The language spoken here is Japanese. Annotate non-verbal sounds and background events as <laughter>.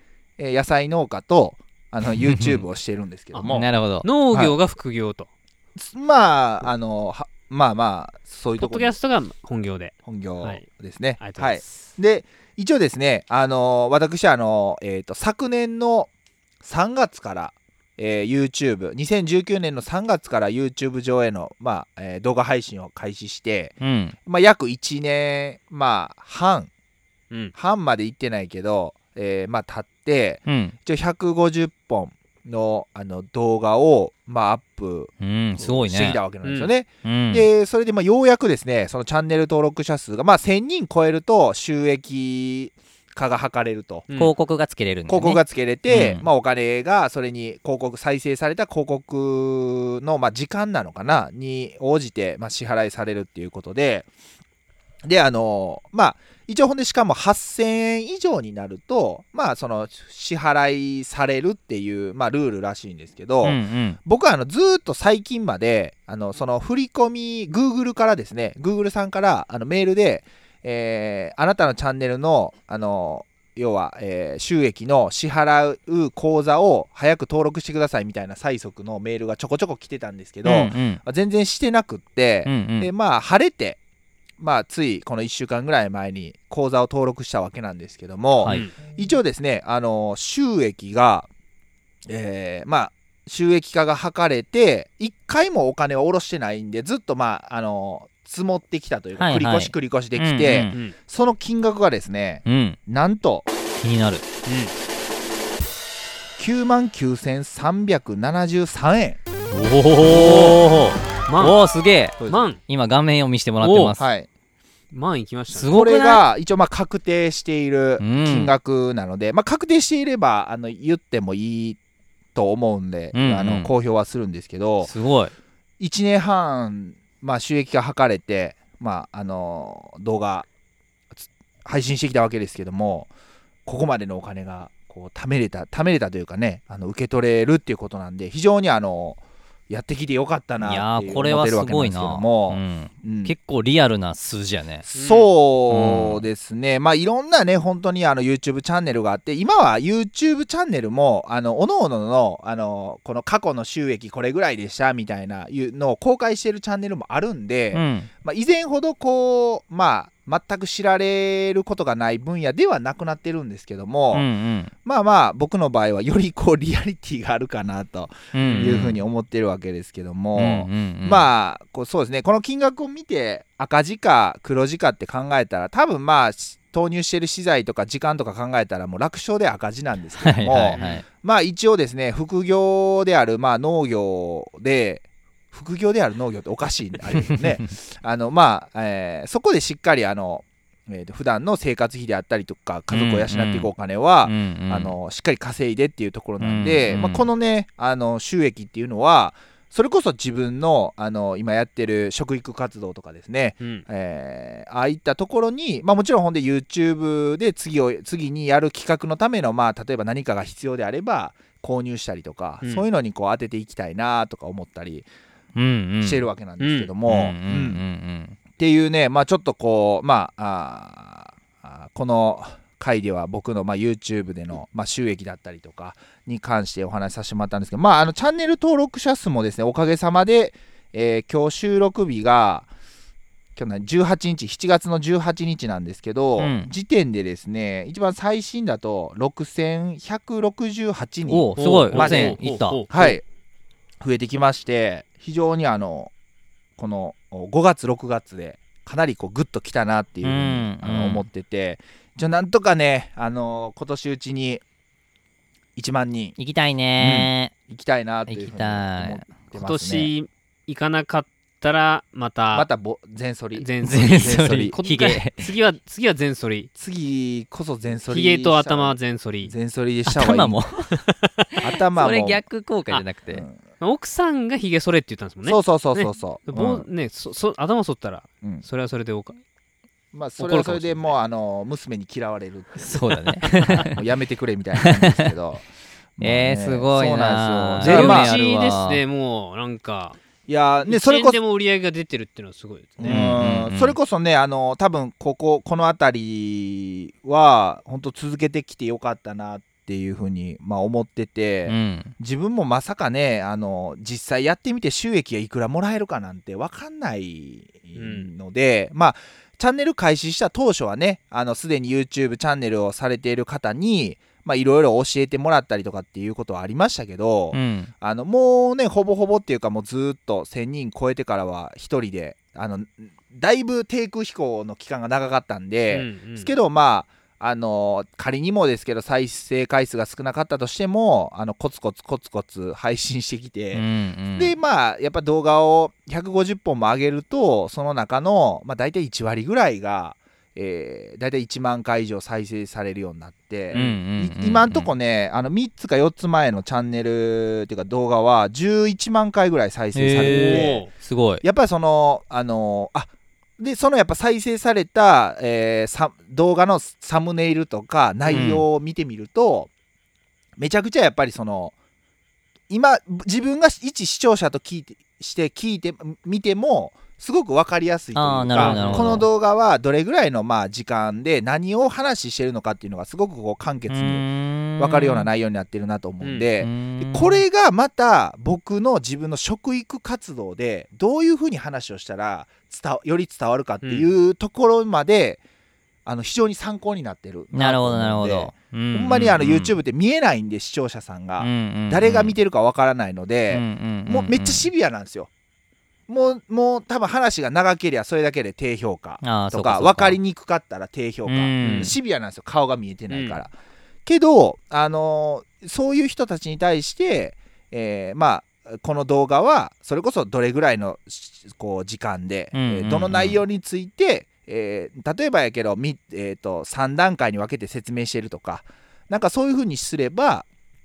えー野菜農家と、あ <laughs> の、YouTube をしてるんですけども、なるほど。農業が副業と、まあ、あの、はまあまあ、そういうとポッころドキャにストが本業で本業はいですね。ありがとうはございいま。す、で一応ですね、あのー私はあのーえーと昨年の3月から、えー YouTube 2019年の3月から YouTube 上への、まあえー動画配信を開始して、うん。まあ、約1年、まあ、半うん半まで行ってないけど、えーまあ経ってうん。一応150本のあの動画を、まあ、アップうん。すごいしてきね。たわけなんですよね。うん。でそれでまあようやくですねそのチャンネル登録者数が、まあ、1000人超えると収益化が図れると。うん広告がつけれるんだよ広ね。告がつけれて、うんまあ、お金がそれに広告再生された広告の、まあ、時間なのかなに応じて、まあ、支払いされるっていうことでであのまあ一応ほんでしかも8000円以上になるとまあその支払いされるっていう、まあ、ルールらしいんですけど、うんうん。僕はあのずーっと最近まであのその振り込み Google からですね Google さんからあのメールで、えーあなたのチャンネルの、あの要は、えー収益の支払う口座を早く登録してくださいみたいな催促のメールがちょこちょこ来てたんですけど、うんまあ全然してなくって、うんうんでまあ晴れて、まあ、ついこの1週間ぐらい前に口座を登録したわけなんですけども、はいうん一応ですね、あの収益が、えーまあ収益化が図れて1回もお金を下ろしてないんでずっとまああの積もってきたというか、はいはい繰り越し繰り越しできて、うんうんその金額がですねうんうんなんと気になる9万9373円お万おおすげえ万今画面を見せてもらってますはい万いきましたすねごこくれないが一応まあ確定しているうん金額なので、まあ、確定していればあの言ってもいいと思うんで、うんうんあの公表はするんですけど、すごい1年半、まあ、収益が図れて、まああの動画つ配信してきたわけですけどもここまでのお金がこう貯めれた貯めれたというかねあの受け取れるっていうことなんで非常にあのやってきてよかったいなやっていーうこれはす思ってるわごけいなんですけなども、うんうん結構リアルな数字やねそうですね、まあいろんなね本当にあの YouTube チャンネルがあって今は YouTube チャンネルもあの各々のあのこの過去の収益これぐらいでしたみたいないうのを公開してるチャンネルもあるんで、うんまあ、以前ほどこうまあ全く知られることがない分野ではなくなってるんですけども、うんうんまあまあ僕の場合はよりこうリアリティがあるかなとういんうふうに思ってるわけですけども、あまあこうそうですねこの金額を見て赤字か黒字かって考えたら多分まあし投入してる資材とか時間とか考えたらもう楽勝で赤字なんですけはどいもはいはいまあ一応ですね副業であるまあ農業で副業である農業っておかしいねあれです <laughs> ねあのまあ、えーそこでしっかりあの、えーと普段の生活費であったりとか家族を養っていくお金は、うんうんあのしっかり稼いでっていうところなんで、うんうんまあ、このねあの収益っていうのはそれこそ自分のあの今やってる食育活動とかですね、うんえーああいったところに、まあ、もちろんほんで YouTube で次を次にやる企画のための、まあ、例えば何かが必要であれば購入したりとか、うんそういうのにこう当てていきたいなとか思ったりうんうんしてるわけなんですけどうんうんうも。うんんっていうね、まあ、ちょっとこう、まあ、あーあーこの回では僕の、まあ、YouTube での、まあ、収益だったりとかに関してお話しさせてもらったんですけど、まあ、あのチャンネル登録者数もですねおかげさまで、えー今日収録日が今日何18日7月の18日なんですけど、うん時点でですね一番最新だと6168うん人おおすごいまあ6000ねいったおおおはい、増えてきまして非常にあのこのお5月6月でかなりこうグッときたなっていうふうにうんあのうん思っててじゃあなんとかねあの今年うちに1万人行きたいね行きたいなというふうに行きたい思って今ますね年行かなかったらまたまたぼ全ソリ全剃り全剃剃り <laughs> り今ひ回げ次は次は全剃り次こそ全ソリひげと頭は全剃り全ソリでした方がいい頭も頭もそれ逆効果じゃなくうてん奥さんがひげ剃れって言ったんですもんねそうそうそうそうそうぼうんねそそ頭剃ったらうんそれはそれでおかまあそれはそれでもう怒あの娘に嫌われるそうだ <laughs> ね。もうやめてくれみたいな感じですけど <laughs> えーまあねすごいなーそうゼなロんですよ。まあ一ですねもうなんかいやーねそ1れ円こでそ。も売り上げが出てるっていうのはすごいですうねうんうんうんんそれこそねあの多分こここの辺りは本当続けてきてよかったなっていうふうに、まあ、思ってて、うん自分もまさかねあの実際やってみて収益がいくらもらえるかなんて分かんないので、まあチャンネル開始した当初はねあのすでに YouTube チャンネルをされている方にまあいろいろ教えてもらったりとかっていうことはありましたけど、うんあのもうねほぼほぼっていうかもうずーっと1,000人超えてからは1人であのだいぶ低空飛行の期間が長かったんで。ですけどどまああの仮にもですけど再生回数が少なかったとしてもあのコツコツコツコツ配信してきうて、んうんでまあやっぱ動画を150本も上げるとその中の、まあ、大体1割ぐらいが、えー、大体1万回以上再生されるようになって。うんうんうんい今んとこねあの3つか4つ前のチャンネルっていうか動画は11万回ぐらい再生されてて、へーすごいやっぱりそのあのあでそのやっぱ再生された、えーさ動画のサムネイルとか内容を見てみると、めちゃくちゃやっぱりその今自分が一視聴者と聞いてして聞いてみてもすごく分かりやすいというあーなるほどなるかほどこの動画はどれぐらいのまあ時間で何を話してるのかっていうのがすごくこう簡潔に分わかるようなな内容になってるなと思うんで,、でこれがまた僕の自分の食育活動でどういうふうに話をしたら伝わより伝わるかっていうところまで、あの非常に参考になってるなるほどなると思ほうんでどほほんまにあの YouTube って見えないんで視聴者さんが、誰が見てるかわからないので、もうめっちゃシビアなんですよ。もうもう多分話が長ければそれだけで低評価ゃとか分かりにくかったら低評価うんシビアなんですよ顔が見えてないから。けど、あのーそういう人たちに対して、えーまあこの動画はそれこそどれぐらいのしこう時間で、うんうんうんえーどの内容について、えー例えばやけど、みえー、と3段階に分けて説明してるとかなんかそういうふうにすれば